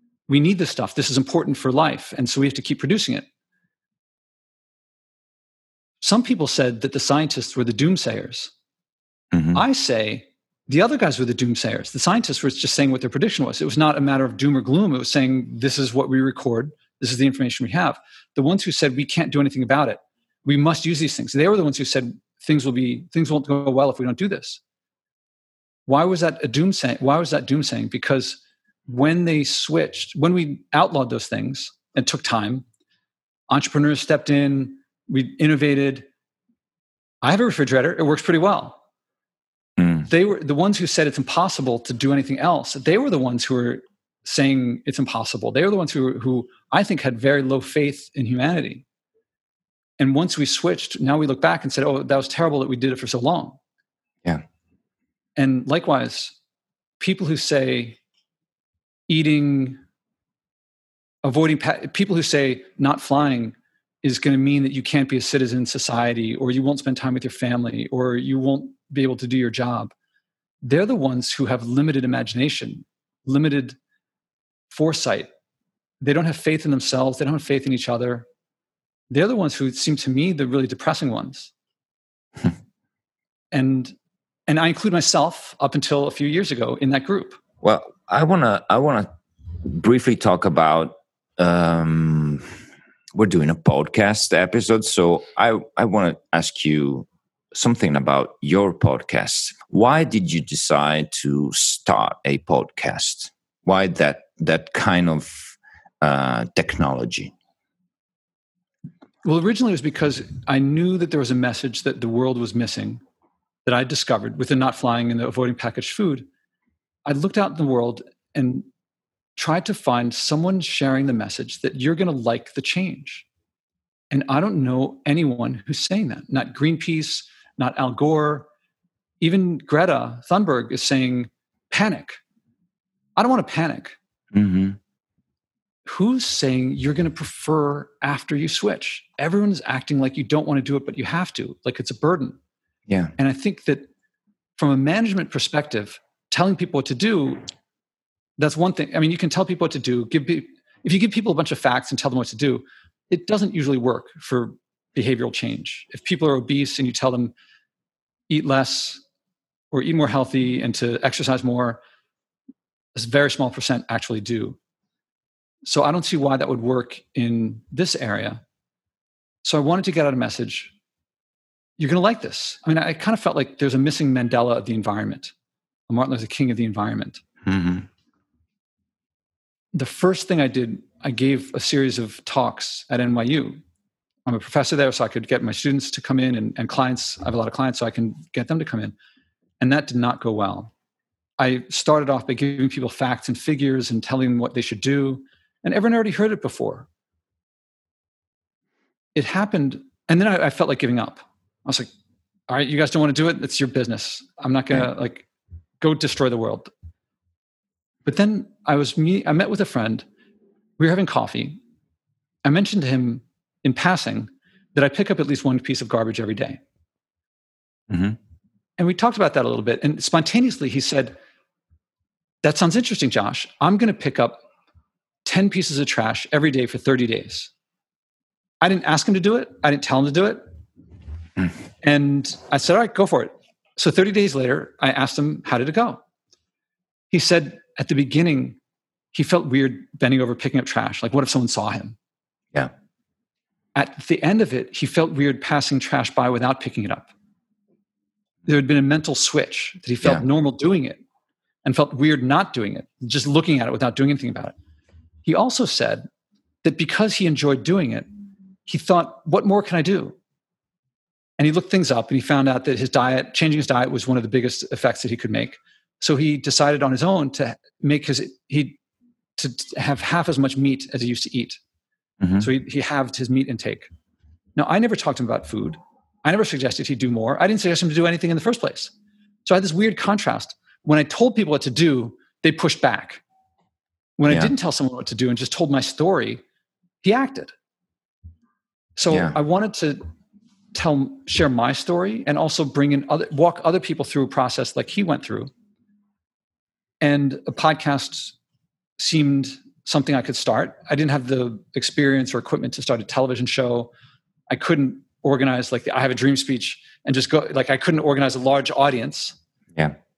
we need this stuff. This is important for life. And so we have to keep producing it. Some people said that the scientists were the doomsayers. Mm-hmm. I say the other guys were the doomsayers. The scientists were just saying what their prediction was. It was not a matter of doom or gloom. It was saying, this is what we record. This is the information we have. The ones who said we can't do anything about it, we must use these things. They were the ones who said things will be things won't go well if we don't do this. Why was that a doomsaying? Why was that doomsaying? Because when they switched, when we outlawed those things and took time, entrepreneurs stepped in, we innovated. I have a refrigerator, it works pretty well. Mm. They were the ones who said it's impossible to do anything else. They were the ones who were saying it's impossible. They were the ones who, who I think had very low faith in humanity. And once we switched, now we look back and said, oh, that was terrible that we did it for so long. Yeah. And likewise, people who say eating avoiding people who say not flying is going to mean that you can't be a citizen in society or you won't spend time with your family or you won't be able to do your job. They're the ones who have limited imagination limited foresight. They don't have faith in themselves they don't have faith in each other. They're the ones who seem to me the really depressing ones. And and i include myself up until a few years ago in that group well I wanna I wanna briefly talk about. Um, we're doing a podcast episode, so I I want to ask you something about your podcast. Why did you decide to start a podcast? Why that that kind of uh, technology? Well, originally it was because I knew that there was a message that the world was missing that I discovered within not flying and the avoiding packaged food. I looked out in the world and tried to find someone sharing the message that you're going to like the change. And I don't know anyone who's saying that. Not Greenpeace, not Al Gore, even Greta Thunberg is saying panic. I don't want to panic. Mm-hmm. Who's saying you're going to prefer after you switch? Everyone's acting like you don't want to do it, but you have to, like it's a burden. Yeah. And I think that from a management perspective, telling people what to do that's one thing. I mean you can tell people what to do. Give if you give people a bunch of facts and tell them what to do it doesn't usually work for behavioral change. If people are obese and you tell them eat less or eat more healthy and to exercise more a very small percent actually do. So i don't see why that would work in this area. So i wanted to get out a message you're going to like this. I mean i kind of felt like there's a missing mandela of the environment Martin Luther King of the environment. Mm-hmm. The first thing I did, I gave a series of talks at NYU. I'm a professor there, so I could get my students to come in and, and clients. I have a lot of clients, so I can get them to come in. And that did not go well. I started off by giving people facts and figures and telling them what they should do. And everyone already heard it before. It happened, and then I, I felt like giving up. I was like, all right, you guys don't want to do it. It's your business. I'm not going to like, go destroy the world. But then I was me. I met with a friend. We were having coffee. I mentioned to him in passing that I pick up at least one piece of garbage every day. Mm-hmm. and we talked about that a little bit. And spontaneously, he said, That sounds interesting, Josh. I'm going to pick up 10 pieces of trash every day for 30 days. I didn't ask him to do it, I didn't tell him to do it. Hmm. And I said, All right, go for it. So 30 days later, I asked him, How did it go? He said, At the beginning, he felt weird bending over picking up trash. Like, what if someone saw him? Yeah. At the end of it, he felt weird passing trash by without picking it up. There had been a mental switch that he felt yeah. normal doing it and felt weird not doing it, just looking at it without doing anything about it. He also said that because he enjoyed doing it, he thought, what more can I do? And he looked things up and he found out that his diet, changing his diet was one of the biggest effects that he could make. So he decided on his own to make his, he, to have half as much meat as he used to eat. Mm-hmm. So he, he halved his meat intake. Now, I never talked to him about food. I never suggested he do more. I didn't suggest him to do anything in the first place. So I had this weird contrast. When I told people what to do, they pushed back. When yeah. I didn't tell someone what to do and just told my story, he acted. So yeah. I wanted to tell share my story and also bring in other walk other people through a process like he went through. And a podcast seemed something I could start. I didn't have the experience or equipment to start a television show. I couldn't organize like the I have a dream speech and just go like I couldn't organize a large audience. Yeah.